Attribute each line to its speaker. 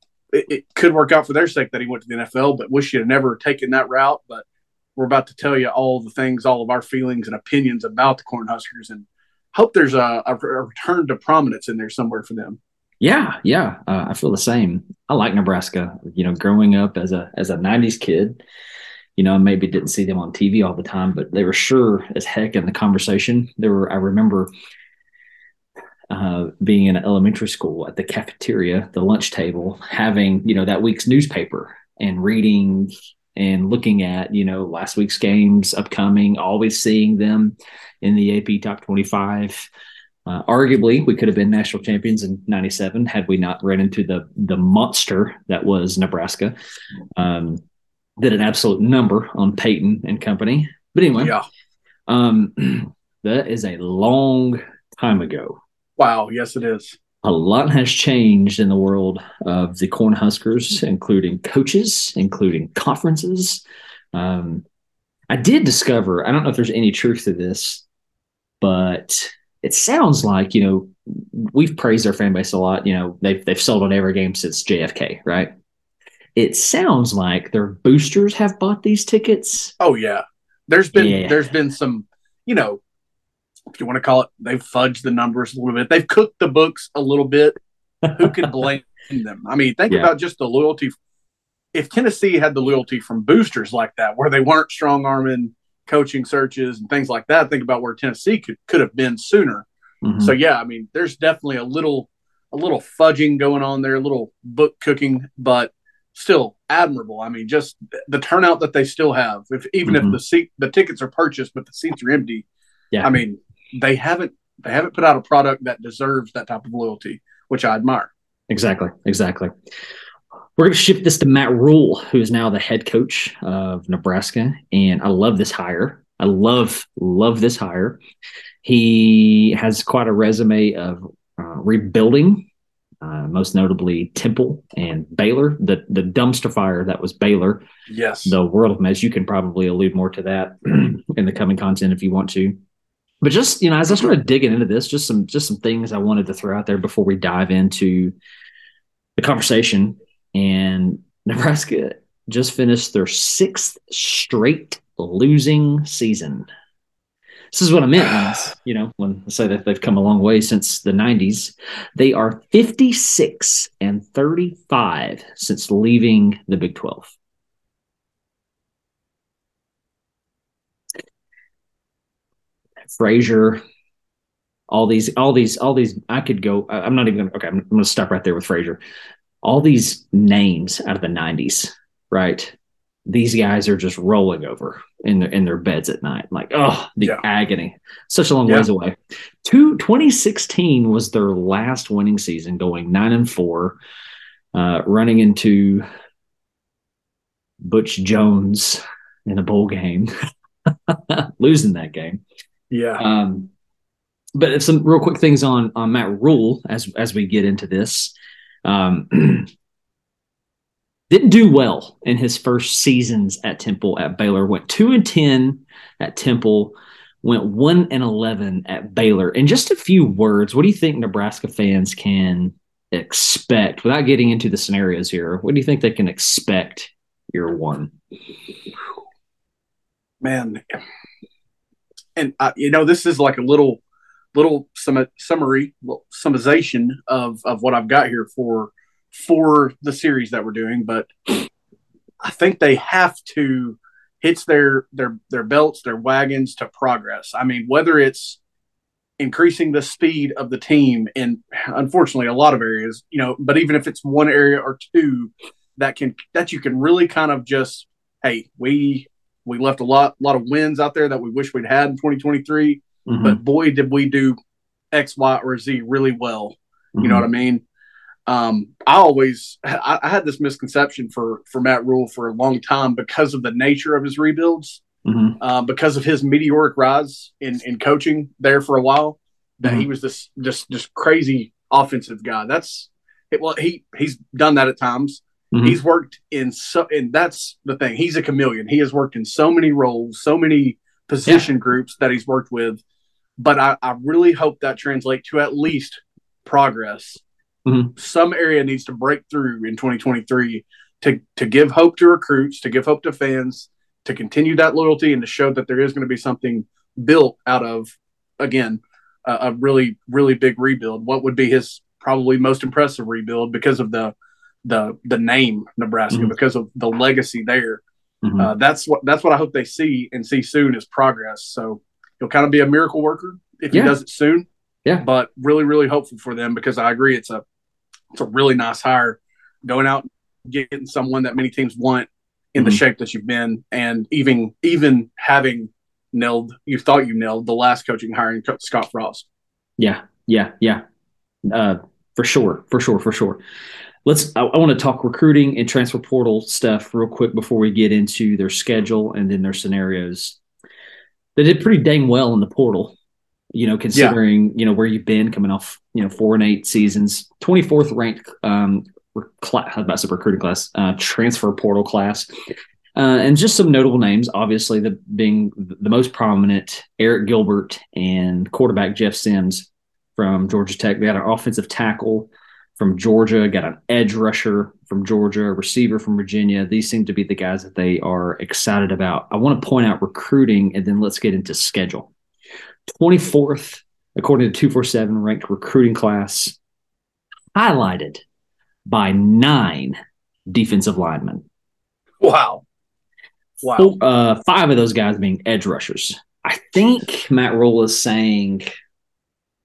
Speaker 1: it, it could work out for their sake that he went to the NFL, but wish you had never taken that route. But we're about to tell you all the things, all of our feelings and opinions about the Cornhuskers, and hope there's a, a, return to prominence in there somewhere for them.
Speaker 2: Yeah, yeah, uh, I feel the same. I like Nebraska. You know, growing up as a as a '90s kid, you know, maybe didn't see them on TV all the time, but they were sure as heck in the conversation. There were. I remember uh, being in elementary school at the cafeteria, the lunch table, having you know that week's newspaper and reading and looking at you know last week's games upcoming, always seeing them in the AP Top 25. Uh, arguably, we could have been national champions in '97 had we not run into the the monster that was Nebraska. Um, did an absolute number on Peyton and company. But anyway,
Speaker 1: Yeah.
Speaker 2: um, that is a long time ago.
Speaker 1: Wow. Yes, it is.
Speaker 2: A lot has changed in the world of the Cornhuskers, including coaches, including conferences. Um, I did discover, I don't know if there's any truth to this, but it sounds like, you know, we've praised our fan base a lot. You know, they've, they've sold on every game since JFK, right? It sounds like their boosters have bought these tickets.
Speaker 1: Oh yeah. There's been
Speaker 2: Yeah.
Speaker 1: there's been some, you know, if you want to call it, they've fudged the numbers a little bit. They've cooked the books a little bit. Who can blame them? I mean, think
Speaker 2: Yeah.
Speaker 1: about just the loyalty. If Tennessee had the loyalty from boosters like that, where they weren't strong arming coaching searches and things like that, think about where Tennessee could could have been sooner.
Speaker 2: Mhm.
Speaker 1: So yeah, I mean, there's definitely a little a little fudging going on there, a little book cooking, but still admirable. I mean, just the turnout that they still have. If even
Speaker 2: Mhm.
Speaker 1: if the seat the tickets are purchased but the seats are empty,
Speaker 2: Yeah.
Speaker 1: I mean, they haven't they haven't put out a product that deserves that type of loyalty, which I admire.
Speaker 2: Exactly, exactly. We're going to shift this to Matt Rhule, who is now the head coach of Nebraska, and I love this hire. I love love this hire. He has quite a resume of uh, rebuilding, uh, most notably Temple and Baylor. The the dumpster fire that was Baylor,
Speaker 1: Yes.
Speaker 2: the world of mess. You can probably allude more to that in the coming content if you want to. But just you know, as I started digging into this, just some just some things I wanted to throw out there before we dive into the conversation. And Nebraska just finished their sixth straight losing season. This is what I meant when you know when I say that they've come a long way since the '90s. They are 56 and 35 since leaving the Big 12. Frazier, all these, all these, all these. I could go. I'm not even gonna. Okay, I'm, I'm going to stop right there with Frazier. All these names out of the '90s, right? These guys are just rolling over in their in their beds at night. Like, oh, the
Speaker 1: Yeah.
Speaker 2: agony. Such a long
Speaker 1: Yeah.
Speaker 2: ways away. Two, 2016 was their last winning season, going nine and four, uh, running into Butch Jones in a bowl game, losing that game.
Speaker 1: Yeah.
Speaker 2: Um, but some real quick things on on Matt Rhule as as we get into this. Um, didn't do well in his first seasons at Temple at Baylor. Went two and ten at Temple. Went one and eleven at Baylor. In just a few words, what do you think Nebraska fans can expect without getting into the scenarios here? What do you think they can expect year one?
Speaker 1: man and uh, you know this is like a little little sum- summary little summarization of of what i've got here for for the series that we're doing but i think they have to hitch their their their belts their wagons to progress. I mean whether it's increasing the speed of the team in unfortunately a lot of areas you know but even if it's one area or two that can that you can really kind of just hey we we left a lot lot of wins out there that we wish we'd had in 2023
Speaker 2: Mhm,
Speaker 1: but boy did we do x y or z really well you
Speaker 2: mhm.
Speaker 1: know what i mean um i always I, I had this misconception for for matt rhule for a long time because of the nature of his rebuilds
Speaker 2: Mhm.
Speaker 1: uh, because of his meteoric rise in in coaching there for a while that he
Speaker 2: Mhm.
Speaker 1: was this just just crazy offensive guy that's it, well he he's done that at times
Speaker 2: Mhm.
Speaker 1: he's worked in so and that's the thing. He's a chameleon. He has worked in so many roles so many position groups that he's worked with. But I, I really hope that translates to at least progress.
Speaker 2: Mhm.
Speaker 1: some area needs to break through in 2023 to to give hope to recruits to give hope to fans to continue that loyalty and to show that there is going to be something built out of again a, a really really big rebuild. What would be his probably most impressive rebuild because of the the the name Nebraska
Speaker 2: Mhm.
Speaker 1: because of the legacy there.
Speaker 2: Mhm.
Speaker 1: Uh, that's what that's what I hope they see and see soon is progress. So he'll kind of be a miracle worker if he does it soon.
Speaker 2: Yeah.
Speaker 1: But really, really hopeful for them because I agree it's a it's a really nice hire going out getting someone that many teams want in the
Speaker 2: Mhm.
Speaker 1: shape that you've been and even even having nailed you thought you nailed the last coaching hiring Co- Scott Frost.
Speaker 2: Yeah, yeah, yeah. Uh, for sure, for sure, for sure. Let's. I, I want to talk recruiting and transfer portal stuff real quick before we get into their schedule and then their scenarios. They did pretty dang well in the portal, you know, considering you know where you've been coming off you know four and eight seasons, twenty fourth ranked um rec- cla- how about I recruiting class, uh, transfer portal class. Uh, and just some notable names, obviously, the being the most prominent, Arik Gilbert and quarterback Jeff Sims from Georgia Tech. They had an offensive tackle from Georgia, got an edge rusher from Georgia, a receiver from Virginia. These seem to be the guys that they are excited about. I want to point out recruiting, and then let's get into schedule. 24th, according to 247 ranked recruiting class, highlighted by nine defensive linemen.
Speaker 1: Wow. Wow.
Speaker 2: Four- uh, five of those guys being edge rushers. I think Matt Rhule is saying